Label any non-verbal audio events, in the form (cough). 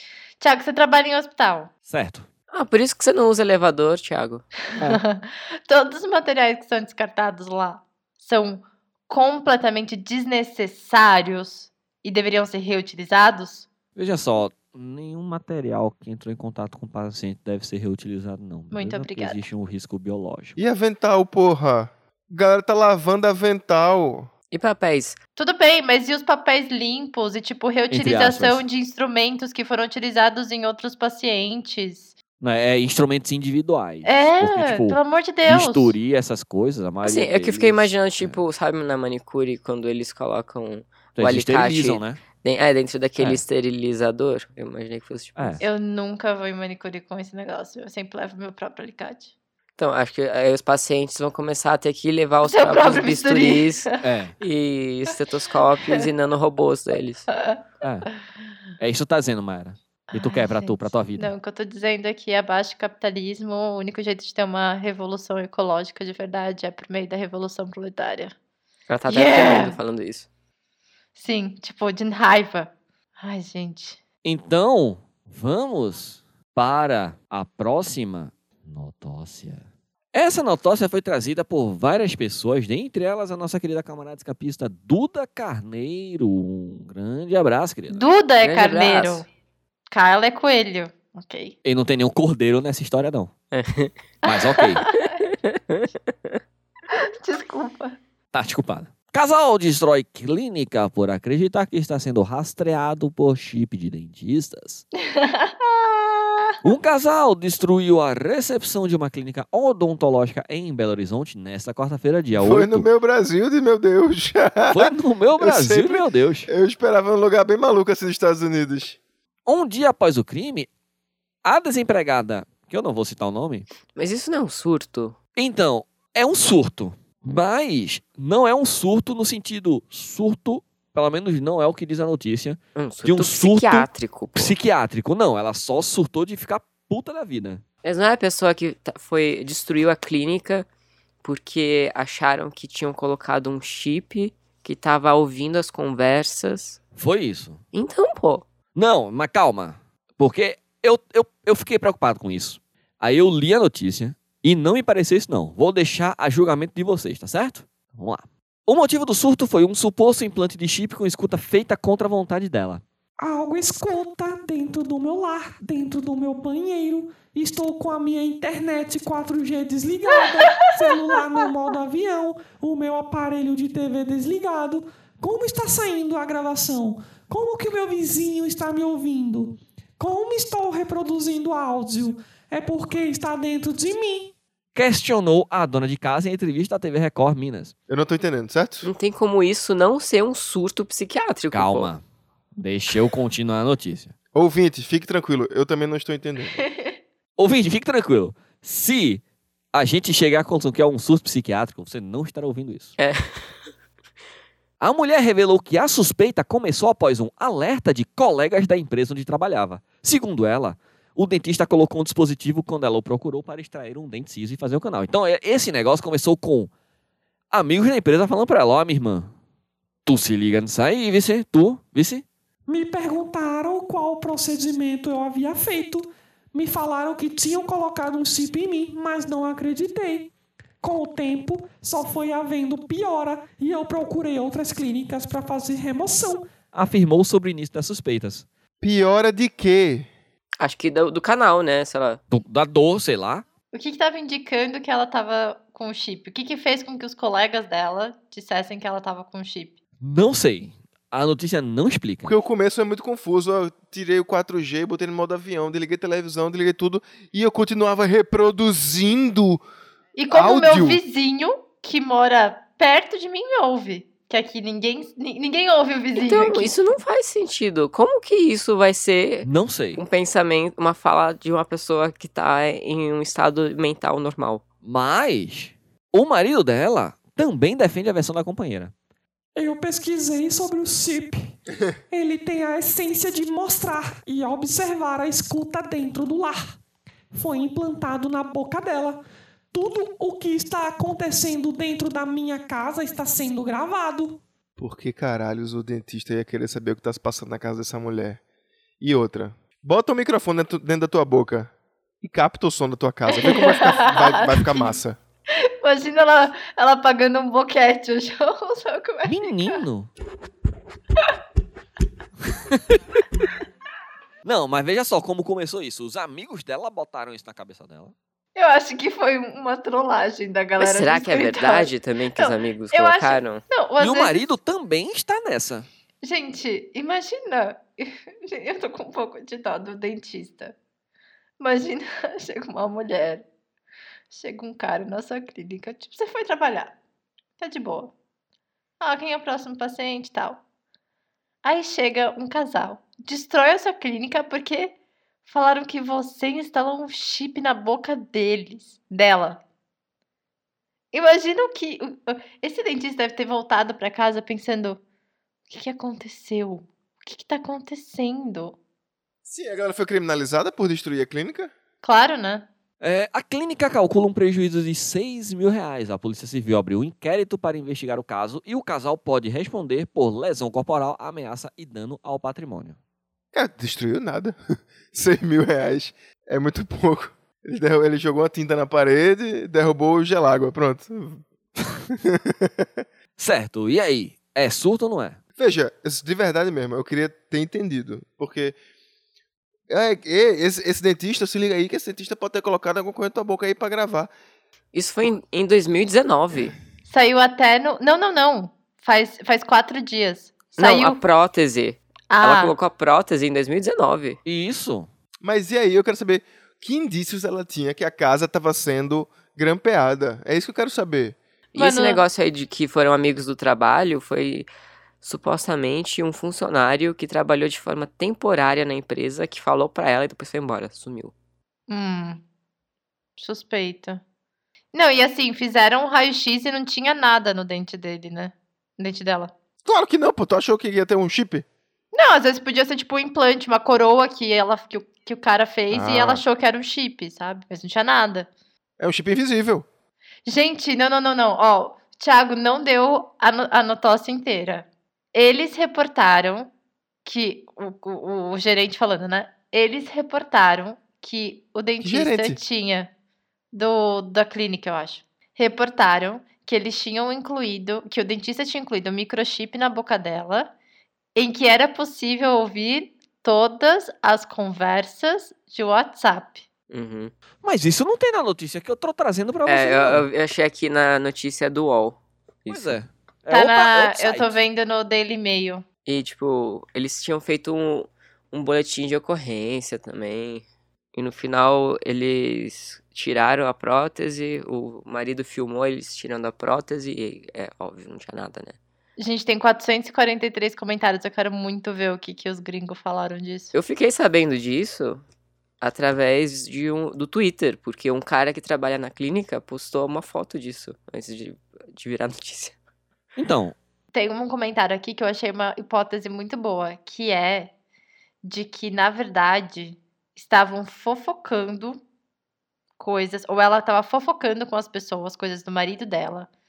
Tiago, você trabalha em hospital. Certo. Ah, por isso que você não usa elevador, Thiago. É. (laughs) Todos os materiais que são descartados lá são completamente desnecessários e deveriam ser reutilizados? Veja só, nenhum material que entrou em contato com o paciente deve ser reutilizado, não. beleza? Porque obrigada. Existe um risco biológico. E avental, porra? Galera tá lavando avental. E papéis? Tudo bem, mas e os papéis limpos e tipo reutilização de instrumentos que foram utilizados em outros pacientes? Não, É instrumentos individuais. É, porque, tipo, pelo amor de Deus. bisturi, essas coisas, a maioria Assim, é que eu fiquei deles, imaginando, tipo, sabe, na manicure, quando eles colocam. é, o eles esterilizam, alicate. (laughs) né? den- É, dentro daquele É. esterilizador. Eu imaginei que fosse tipo. É. isso. Eu nunca vou em manicure com esse negócio. Eu sempre levo meu próprio alicate. Então, acho que aí os pacientes vão começar a ter que levar os Seu próprios próprio bisturi. bisturis (laughs) É, e estetoscópios e nanorobôs deles. é. É isso que tu tá dizendo, Mayra. E tu Ai, quer pra tu, pra tua gente, vida. Não, o que eu tô dizendo é que abaixo o capitalismo, o único jeito de ter uma revolução ecológica de verdade é por meio da revolução proletária. Ela tá até Yeah! comendo falando isso. Sim, tipo, de raiva. Ai, gente. Então, vamos para a próxima notócia. Essa notócia foi trazida por várias pessoas, dentre elas a nossa querida camarada escapista Duda Carneiro. Um grande abraço, querida. Duda é Grande carneiro. abraço. Carla é coelho. (laughs) Ok. E não tem nenhum cordeiro nessa história, não. É. Mas ok, Desculpa. tá desculpada. Casal destrói clínica por acreditar que está sendo rastreado por chip de dentistas. Um casal destruiu a recepção de uma clínica odontológica em Belo Horizonte nesta quarta-feira, dia 8. Foi no meu Brasil, de meu Deus. É Foi no meu Brasil, sempre- meu Deus. (laughs) Eu esperava um lugar bem maluco assim nos Estados Unidos. Um dia após o crime, a desempregada, que eu não vou citar o nome, Mas isso não é um surto? então, é um surto. Mas não é um surto no sentido surto, pelo menos não é o que diz a notícia, É um surto um surto psiquiátrico. Pô. psiquiátrico. Não, ela só surtou de ficar puta da vida. Mas não é a pessoa que tá- foi destruiu a clínica porque acharam que tinham colocado um chip que tava ouvindo as conversas. Foi isso. Então, pô. Não, mas calma. Porque eu, eu, eu fiquei preocupado com isso. Aí eu li a notícia e não me pareceu isso, não. Vou deixar a julgamento de vocês, tá certo? Vamos lá. O motivo do surto foi um suposto implante de chip com escuta feita contra a vontade dela. Algo escuta dentro do meu lar, dentro do meu banheiro. Estou com a minha internet 4G desligada, celular no modo avião, o meu aparelho de TV desligado. Como está saindo a gravação? Como que o meu vizinho está me ouvindo? Como estou reproduzindo áudio? É porque está dentro de mim. Questionou a dona de casa em entrevista à TV Record Minas. Eu não tô entendendo, certo? Não tem como isso não ser um surto psiquiátrico. pô. Calma. Deixa eu continuar a notícia. Ouvinte, fique tranquilo, eu também não (laughs) estou entendendo. Ouvinte, fique tranquilo. Se a gente chegar à conclusão que é um surto psiquiátrico, você não estará ouvindo isso. É. A mulher revelou que a suspeita começou após um alerta de colegas da empresa onde trabalhava. Segundo ela, o dentista colocou um dispositivo quando ela o procurou para extrair um dente siso e fazer o canal. Então, é- esse negócio começou com amigos da empresa falando pra ela, ó, minha irmã, tu se liga nisso aí, vice, tu, vice. Me perguntaram qual procedimento eu havia feito. Me falaram que tinham colocado um chip em mim, mas não acreditei. Com o tempo, só foi havendo piora e eu procurei outras clínicas para fazer remoção. Afirmou sobre o início das suspeitas. Piora de quê? Acho que do, do canal, né? Sei lá. Do- da dor, sei lá. O que estava indicando que ela tava com o chip? O que, que fez com que os colegas dela dissessem que ela tava com o chip? Não sei. A notícia não explica. Porque o começo é muito confuso. Eu tirei o 4G, botei no modo avião, desliguei televisão, desliguei tudo. E eu continuava reproduzindo. E como o meu Áudio. vizinho, que mora perto de mim, me ouve. Que aqui ninguém, ni- ninguém ouve o vizinho Então, aqui. isso não faz sentido. Como que isso vai ser Não sei. um pensamento, uma fala de uma pessoa que tá em um estado mental normal? Mas o marido dela também defende a versão da companheira. Eu pesquisei sobre o chip. Ele tem a essência de mostrar e observar a escuta dentro do lar. Foi implantado na boca dela. Tudo o que está acontecendo dentro da minha casa está sendo gravado. Por que caralhos o dentista ia querer saber o que tá se passando na casa dessa mulher? E outra. Bota o microfone dentro, dentro da tua boca. E capta o som da tua casa. Vê como vai ficar, vai- vai ficar massa. Imagina ela, ela pagando um boquete o show. (laughs) Sabe como é? Menino! (laughs) Não, mas veja só como começou isso. Os amigos dela botaram isso na cabeça dela. Eu acho que foi uma trollagem da galera. Mas será do que é escritório. verdade também que os Não, amigos eu acho- colocaram? Não, às e o vezes- marido também está nessa. Gente, imagina. (laughs) Eu tô com um pouco de dó do dentista. Imagina, (laughs) chega uma mulher, chega um cara na sua clínica, tipo, você foi trabalhar, tá de boa. Ah, quem é o próximo paciente e tal. Aí chega um casal, destrói a sua clínica porque falaram que você instalou um chip na boca deles, dela. Imagina o que. o- o- Esse dentista deve ter voltado pra casa pensando. O que, que aconteceu? O que, que tá acontecendo? Sim, a galera foi criminalizada por destruir a clínica? Claro, né? É, a clínica calcula um prejuízo de 6 mil reais. A Polícia Civil abriu um inquérito para investigar o caso e o casal pode responder por lesão corporal, ameaça e dano ao patrimônio. Cara, destruiu nada. (laughs) 100 mil reais é muito pouco. Ele, derru- ele jogou uma tinta na parede, derrubou o gelágua, pronto. Certo, e aí? É surto ou não é? Veja, isso de verdade mesmo, eu queria ter entendido, porque é, é, esse, esse dentista, se liga aí, que esse dentista pode ter colocado alguma coisa na tua boca aí pra gravar. Isso foi em, em 2019. Saiu até no. Não, não, não. Faz, faz quatro dias. Saiu. Não, a prótese. Ela Ah, colocou a prótese em 2019. E isso? Mas e aí, eu quero saber que indícios ela tinha que a casa tava sendo grampeada. É isso que eu quero saber. E Mano- esse negócio aí de que foram amigos do trabalho foi supostamente um funcionário que trabalhou de forma temporária na empresa que falou pra ela e depois foi embora, sumiu. hum. Suspeito. Não, e assim, fizeram um raio-x e não tinha nada no dente dele, né? No dente dela. Claro que não, pô, tu achou que ia ter um chip? Não, às vezes podia ser tipo um implante, uma coroa que, ela, que, o, que o cara fez e ela Ah. achou que era um chip, sabe? Mas não tinha nada. É um chip invisível. Gente, não, não, não, não. Ó, o Thiago não deu a, no- a notócia inteira. Eles reportaram que. O, o- o gerente falando, né? Eles reportaram que o dentista gerente? tinha. Do, da clínica, eu acho. Reportaram que eles tinham incluído. Que o dentista tinha incluído um microchip na boca dela. Em que era possível ouvir todas as conversas de WhatsApp. Uhum. Mas isso não tem na notícia que eu tô trazendo pra você. É, eu, não. eu- eu achei aqui na notícia do UOL. Pois Isso. é. É Tá outra- na, outro eu tô site. vendo no Daily Mail. E, tipo, eles tinham feito um, um boletim de ocorrência também. E no final eles tiraram a prótese, o marido filmou eles tirando a prótese e é óbvio, não tinha nada, né? Gente, tem 443 comentários. Eu quero muito ver o que, que os gringos falaram disso. Eu fiquei sabendo disso através de um, do Twitter, porque um cara que trabalha na clínica postou uma foto disso antes de, de virar (laughs) notícia. Então, Tem um comentário aqui que eu achei uma hipótese muito boa, que é de que, na verdade, estavam fofocando coisas, ou ela estava fofocando com as pessoas, coisas do marido dela.